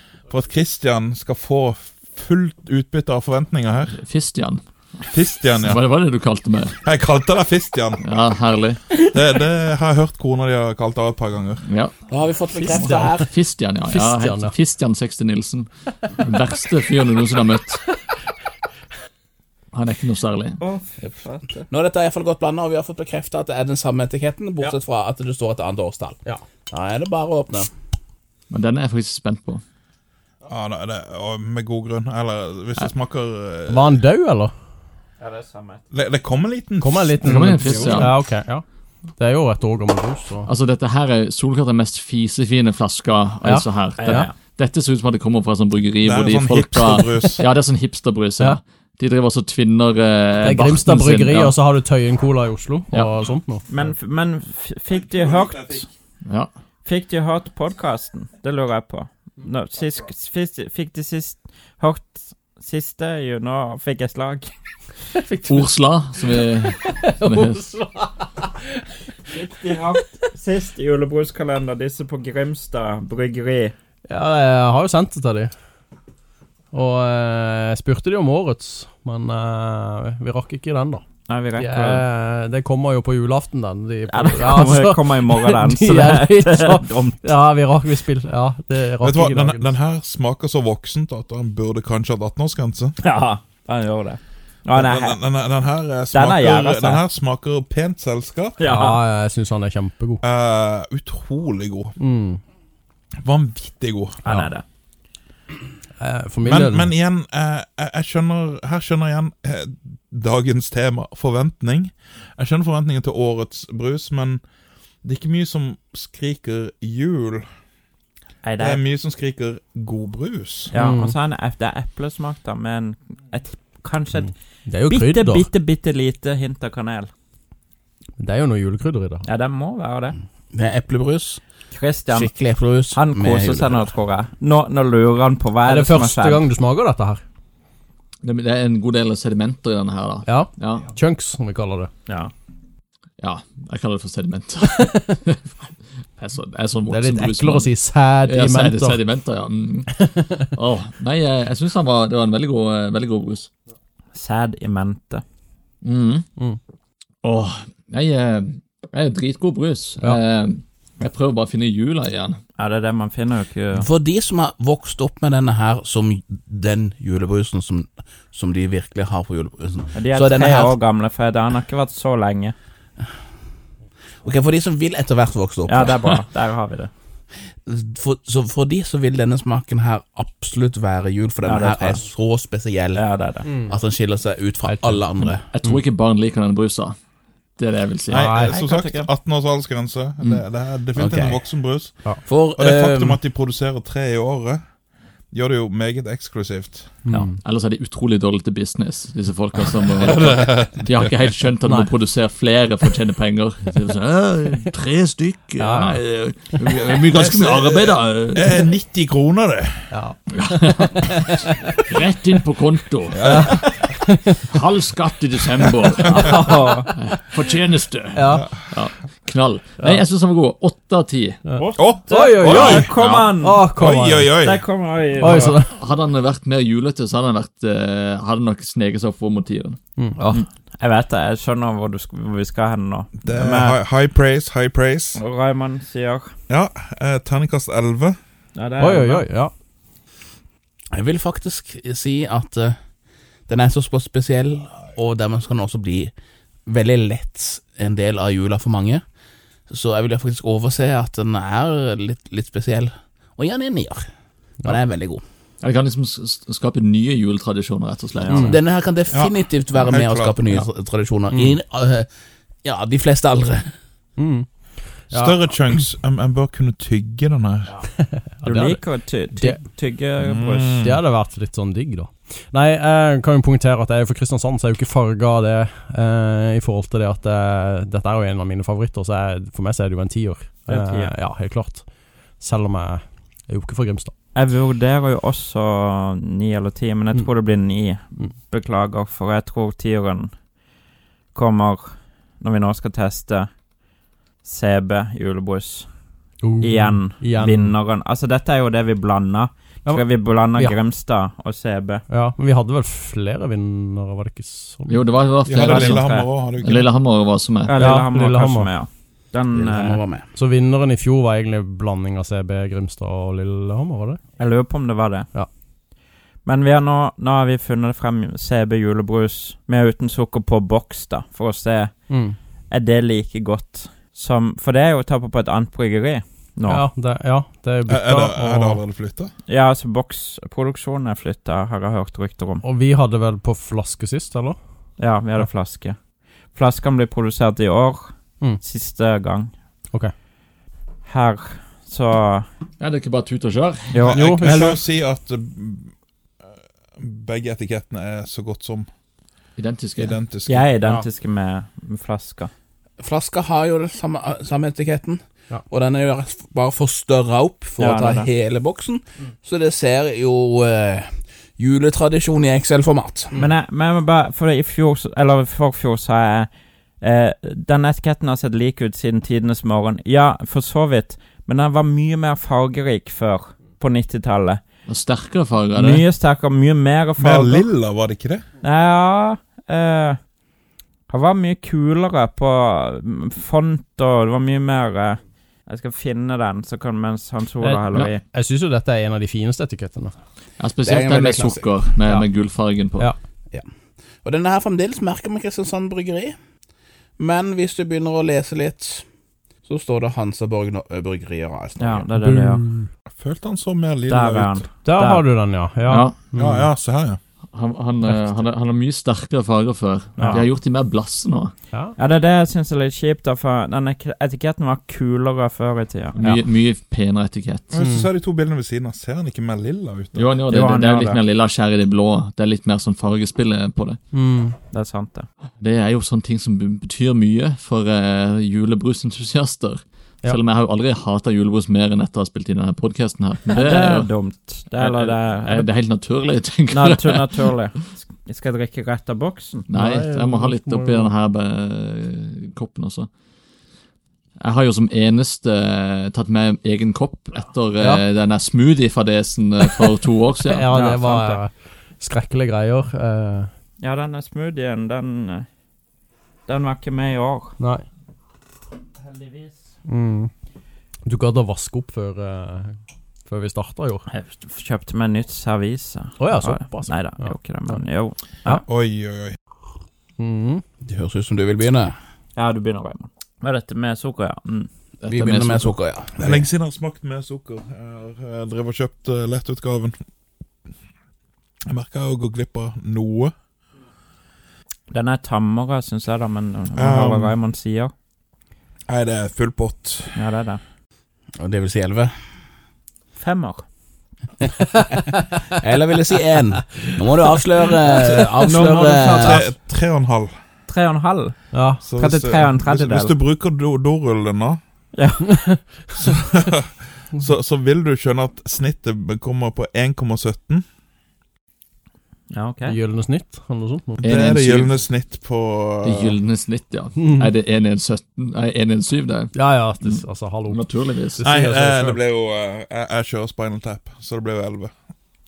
for at Christian skal få fullt utbytte av forventninger her. Fistian. Fistian, ja. Hva var det du kalte meg? Jeg kalte deg Fistian. Ja, herlig. Det, det har jeg hørt kona di har kalt deg et par ganger. Ja. Da har vi fått bekrefta her. Fistian, ja. ja, Fistian, ja. helt- Fistian Sexte Nilsen. Den verste fyren du noensinne har møtt. Han er ikke noe særlig. Nå er dette i hvert fall godt blanda, og vi har fått bekrefta at det er den samme etiketten, bortsett fra at det står et annet årstall. Ja. Da er det bare å åpne. Men den er jeg faktisk spent på. Ja, det, det, og Med god grunn. Eller hvis det smaker eh, Var han død, eller? Ja, det er samme. Det, det kom en liten Kom en liten Det kom en fisk, ja. ja, ok, ja. Det er jo et år gammel rus. Så. Altså, dette her er Solkatt den mest fisefine flaska av Ja. disse her. Den, Ja. Dette ser ut som at det kommer fra et sånt bryggeri Det hvor er de en sånn folk fra hipsterbrus. Ja, det er sånn hipsterbrus. Ja. Ja. De driver også og tvinner eh, Det er barten Grimstad sin, bryggeri, ja. og så har du Tøyen Cola i Oslo, og Ja. sånt noe. Men, f- men f- fikk de hørt Ja. Fikk de hørt podkasten? Det lurer jeg på. Nå, sist, sist, fikk de sist hørt siste? Jo, nå fikk jeg slag. Osla, som vi som vi- Fikk de hørt sist julebruskalender, disse på Grimstad bryggeri? Ja, jeg har jo sendt det til de. Og eh, jeg spurte de om årets, men eh, vi rakk ikke den, da. Nei, vi rekker det. Eh, det kommer jo på julaften, den. De, Ja, det kommer, altså, kommer i morgen, den. Så de det er er, litt det er sånn- dumt. ja, vi rakk vi spill. Ja, det Vet rakk du hva, ikke den, dagen. den her smaker så voksent at den burde kanskje hatt 18-årsgrense. Ja, han gjør det. Nå, Den, nei, den, den, den, her, eh, Den er jævla smaker, sær. den her smaker pent selskap. ja. ja. jeg syns han er kjempegod. Eh, utrolig god. Mm. Vanvittig god. Han er det. Eh, for min Men, del men igjen, eh, jeg, jeg skjønner, her skjønner jeg igjen eh, dagens tema, forventning. Jeg skjønner forventningen til årets brus, men det er ikke mye som skriker jul. Nei, Det det er er, mye som skriker god brus. ja, Mm. og så er det, det er eplesmak, da, men et, kanskje et Det er jo bitte, krydder. bitte, bitte lite hint av kanel. Det er jo noe julekrydder i det. Ja, det må være Mm. det. Med eplebrus. Christian, Skikkelig eplebrus. han med koser seg nå, julebrus. tror jeg. Nå, nå lurer han på hva Er er det det som er første feil. gang du smaker dette her? det, det er en god del sedimenter i denne her, da. Ja. Ja. Chunks, som vi kaller det. Ja. ja. Jeg kaller det for sedimenter. jeg er så, jeg er sånn Det er litt voksen brus, eklere å men- si sæd i Ja, sedi- menter. sedimenter, ja. Mm. Åh, nei, eh, jeg, jeg syns det var en veldig god, eh, veldig god brus. Sæd i mente. Mm. Mm. Åh, nei, eh, jeg er dritgod brus. Ja. Eh, Jeg prøver bare å finne jula igjen. Ja, det er det man finner jo Mm. ikke For de som har vokst opp med denne her som den julebrusen som, som de virkelig har på julebrusen De er Så denne tre her- år gamle, for han har ikke vært så lenge. Ok, For de som vil etter hvert vokse opp, Ja, det er bra. Der har vi det. for, så for de så vil denne smaken her absolutt være jul, for Ja, denne det tror her jeg. er så spesiell Ja, det er det. Mm. at den skiller seg ut fra alle andre. Jeg tror ikke barn liker den brusa. Det er det jeg vil si. Nei, Nei, eh, som kanskje sagt, ikke. 18 års aldersgrense. Det, det er definitivt Ok. en voksen brus. For Og det eh, faktum at de produserer tre i året, gjør det jo meget eksklusivt. Ja. Ellers er de utrolig dårlige til business, disse folka som De har ikke helt skjønt at de må produsere flere for å tjene penger. Så det er sånn, «Æ, tre stykk ja. Ja. nei, det er mye- Ganske mye arbeid, da. Eh, 90 kroner, det! Ja. Rett inn på konto. Halv skatt i desember. Fortjeneste. Ja. knall. Nei, jeg syns han var god. Åtte av ti. Åtte! Oi, oi, oi. Der kom han! Å, kom Oi, an. oi, oi. Der kom han. Oi, så Hadde han vært mer julete, så hadde han vært, eh, hadde nok sneket seg opp for motiven. Mm. Åh, jeg vet det. Jeg skjønner hvor, du, sk- hvor vi skal hen nå. Det er high, high praise, high praise. Og Raymond sier Ja, eh, terningkast 11. ja, det er- Oi, oi, oi. Ja. Jeg vil faktisk si at eh, den er så spesiell, og dermed kan den også bli veldig lett en del av jula for mange. Så jeg vil faktisk overse at den er litt, litt spesiell. Og ja, den er en nier. Men den er veldig god. Ja, Det kan liksom s- s- skape nye juletradisjoner, rett og slett. Denne her kan definitivt Mm. være helt med å klart, skape nye ja. tra- tradisjoner. I eh, ja, de fleste aldre. Mm. Ja. Større chunks. Jeg, jeg bør kunne tygge den her. Du det Mm. er det. liker å ty ty tygge brus. Det hadde vært litt sånn digg, da. Nei, jeg kan jo poengtere at jeg er jo fra Kristiansand, så jeg er jo ikke farga av det eh, i forhold til det at eh, dette er jo en av mine favoritter, så jeg, for meg så er det jo en tiår. Det er en tier. Eh, ja, helt klart. Selv om jeg, jeg er jo ikke fra Grimstad. Jeg vurderer jo også ni eller ti, men jeg Mm. tror det blir ni. Mm. Beklager, for jeg tror tieren kommer når vi nå skal teste CB julebrus. Igjen. Oh, Igjen. Vinneren. Altså, dette er jo det vi blanda. Ja, Skal vi blande ja. Grimstad og CB? Ja, men vi hadde vel flere vinnere, var det ikke sånn? Jo, det var, det sånn var Vi hadde flere. det som- lille- Lillehammer òg, hadde vi ikke? Lillehammer var også med. Ja, Lillehammer, Lillehammer. kanskje med, ja. Mm. Den, Lillehammer eh, var med. Så vinneren i fjor var egentlig en blanding av CB, Grimstad og Lillehammer, var det? jeg lurer på om det var det. Ja. Men vi har nå, nå har vi funnet frem CB julebrus med og uten sukker på boks, da, for å se er det like godt som For det er jo å ta på på et annet bryggeri nå. Ja, det, ja, det er Er, Eh, er, bytta. det, er det og, allerede flytta? Ja, altså boksproduksjonen er flytta, har jeg hørt rykter om. og vi hadde vel på flaske sist, eller? Ja, vi hadde flaske. Flaskene blir produsert i år. Mm. Siste gang. Ok. Her, så Ja, det er ikke bare tut og kjør. Jo. Jeg- jo, jeg kan vi- jo si at eh, begge etikettene er så godt som Identiske. identiske. De er identiske med, med flaska. Flaska har jo det samme, samme etiketten, Ja. og den er jo bare forstørra opp for Ja, å ta det Mm. er det. hele boksen, så det ser jo eh, juletradisjon i Excel-format. Men jeg, men jeg må bare For i fjor, så- eller forfjor, sa jeg eh, Den etiketten har sett lik ut siden tidenes morgen. Ja, for så vidt, men den var mye mer fargerik før, på 90-tallet. Og sterkere farger er det. Mye sterkere, mye mer Mer farger. lilla, var det ikke det? Ja eh, Han var mye kulere på mm, font og det var mye mer eh, Jeg skal finne den, så kan mens Hans Ola Eh, heller i. Jeg syns jo dette er en av de fineste etikettene. Ja, Det er spesielt en den med veldig klassisk. sukker, med, Ja. med gullfargen på. Ja. Og denne her fremdeles merker med Kristiansand Bryggeri, men hvis du begynner å lese litt, så står det Hansaborg Nå- Bryggeri og AS. Ja, det er det det gjør. Jeg følte han så mer lilla Der er han. ut. Der, Der. har du den, ja. ja. Mm. Ja, Ja, ja, se her, ja. han, han, eh, han, er- han har mye sterkere farger før. Ja. De har gjort de mer blasse nå. Ja. Ja, det er det jeg syns er litt kjipt, da, for den ek- etiketten var kulere før i tida. Mye, mye penere etikett. Og Hvis du ser de to bildene ved siden av, ser han ikke mer lilla ut? da? Jo, han gjør det, Jo, det, han det er gjør jo litt det. mer lilla skjær i det blå. Det er litt mer sånn fargespillet på det. Mm. Det er sant, det. Det er jo sånne ting som be- betyr mye for eh, julebrusentusiaster. Ja. Selv om jeg har jo aldri hata julebrus mer enn etter å ha spilt inn denne podkasten her. Men Det det er er jo dumt. Det, er- eller det eh, er det er helt naturlig, tenker jeg. Natur, naturlig. Sk- Skal jeg drikke rett av boksen? Nei, Nei, jeg må ha litt må oppi jo- denne her eh, koppen også. Jeg har jo som eneste eh, tatt med egen kopp etter eh, denne smoothie-fadesen eh, for to år Ja, siden. det Ja, var sant eh, skrekkelige greier. eh, Ja, denne smoothien, den eh, Den var ikke med i år. nei. Heldigvis. Mm. Du gadd å vaske opp før, eh, før vi starta i år? Jeg f- kjøpte meg nytt servise. Å ja, såpass. Nei da, gjorde ikke det, men jo. Oi, oi, oi. Mhm. Det høres ut som du vil begynne. Ja, du begynner, Raymond. Hva er dette med sukker, ja? Mm. Vi begynner med sukker, ja. Det er lenge siden jeg har smakt mer sukker. Jeg har eh, drevet og kjøpt eh, lettutgaven. Jeg merker jeg går glipp av noe. Den er tammere, syns jeg, da, men um, Um. hva Raymond sier Nei, det er full pott. Ja, det er det. Og Det vil si elleve. Femmer. Eller vil jeg si én? Nå må du avsløre, Nå må du avsløre snart- Tre, tre og en halv. Tre og en halv. Ja. Så 33 og en hvis, tredjedel. hvis du bruker do- dorullen da, Ja. så, så, så vil du skjønne at snittet kommer på 1,17. Ja, ok. Gylne snitt, eller noe sånt. nå. Det er det 117. gylne snitt på Det gylne snitt, ja. Mm. Mm. Er det 117? Nei, 117, det. er- Ja ja, det, altså hallo. Naturligvis. Nei, sier seg eh, selv. det ble jo eh, Jeg, jeg kjører Spinal Tap, så det ble jo 11.